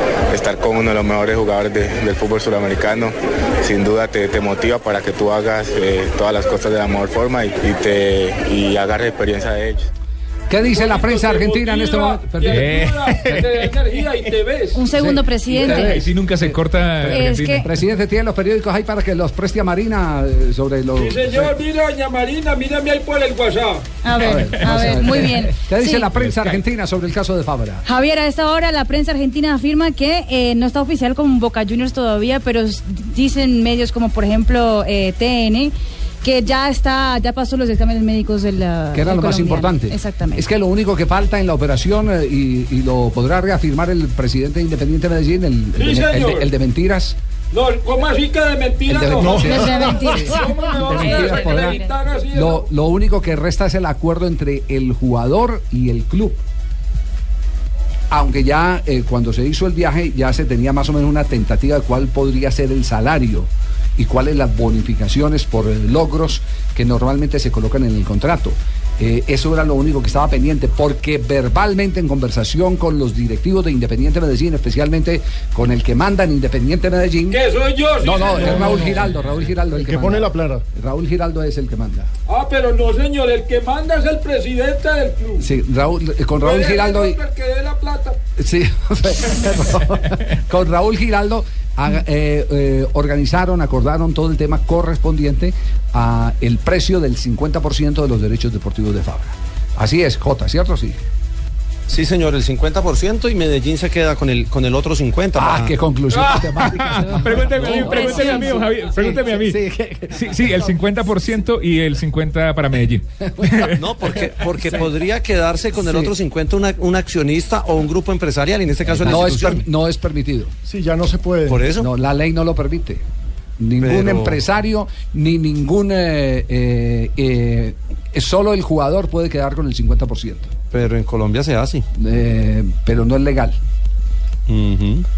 Estar con uno de los mejores jugadores de- del fútbol sudamericano, sin duda te, te motiva para que tú hagas eh, todas las cosas de la mejor forma y, y te, y agarres experiencia de ellos. ¿Qué dice la prensa argentina en este momento? Y Perdón. el equipo da- te da energía y te ves. Un segundo, presidente. Ahí sí nunca se corta. Es Argentina. que Presidente, tiene los periódicos ahí para que los preste a Marina eh, sobre los... Sí, señor, mira, doña Marina, mírame ahí por el WhatsApp. A ver, a ver, muy bien. ¿Qué dice Sí. la prensa argentina sobre el caso de Fabra? Javier, a esta hora la prensa argentina afirma que eh, no está oficial con Boca Juniors todavía, pero s- dicen medios como por ejemplo eh, TN que ya está, ya pasó los exámenes médicos de la. Que era del lo más colombiano. importante. Exactamente. Es que lo único que falta en la operación, eh, y, y lo podrá reafirmar el presidente independiente de Medellín, el, Sí, el de, el de- señor. el de mentiras. No, ¿cómo así que de mentira El de no? mentira. No sea mentira. ¿Cómo me vas a De mentiras podrá. desacreditar así? Lo, lo único que resta es el acuerdo entre el jugador y el club. Aunque ya eh, cuando se hizo el viaje ya se tenía más o menos una tentativa de cuál podría ser el salario y cuáles las bonificaciones por eh, logros que normalmente se colocan en el contrato. Eh, eso era lo único que estaba pendiente, porque verbalmente en conversación con los directivos de Independiente Medellín, especialmente con el que manda en Independiente Medellín. Que soy yo, sí, No, no, señor. es Raúl Giraldo, Raúl Giraldo el, El que, que manda. pone la plata. Raúl Giraldo es el que manda. Ah, pero no, señor, el que manda es el presidente del club. Sí, Raúl, eh, con Raúl Pero Giraldo es y- El otro el que dé la plata. sí, con Raúl Giraldo haga- eh, eh, organizaron, acordaron todo el tema correspondiente a el precio del 50% de los derechos deportivos de Fabra. Así es, Jota, ¿cierto? Sí. Sí, señor, el 50% y Medellín se queda con el, con el otro 50%. Ah, para- qué conclusión matemática. Ah, Pregúnteme a mí, pregúnteme a mí, don Javier, pregúnteme a mí. Sí, Sí, sí, el 50% y el 50% para Medellín. No, porque, porque podría quedarse con el Sí. otro 50 una- un accionista o un grupo empresarial, y en este caso la No es, institución. per- no es permitido. Sí, ya no se puede. Por eso. No, la ley no lo permite. Ningún Pero- empresario ni ningún... eh, eh, eh, solo el jugador puede quedar con el 50%. Pero en Colombia se hace. Eh, pero no es legal. Ujú.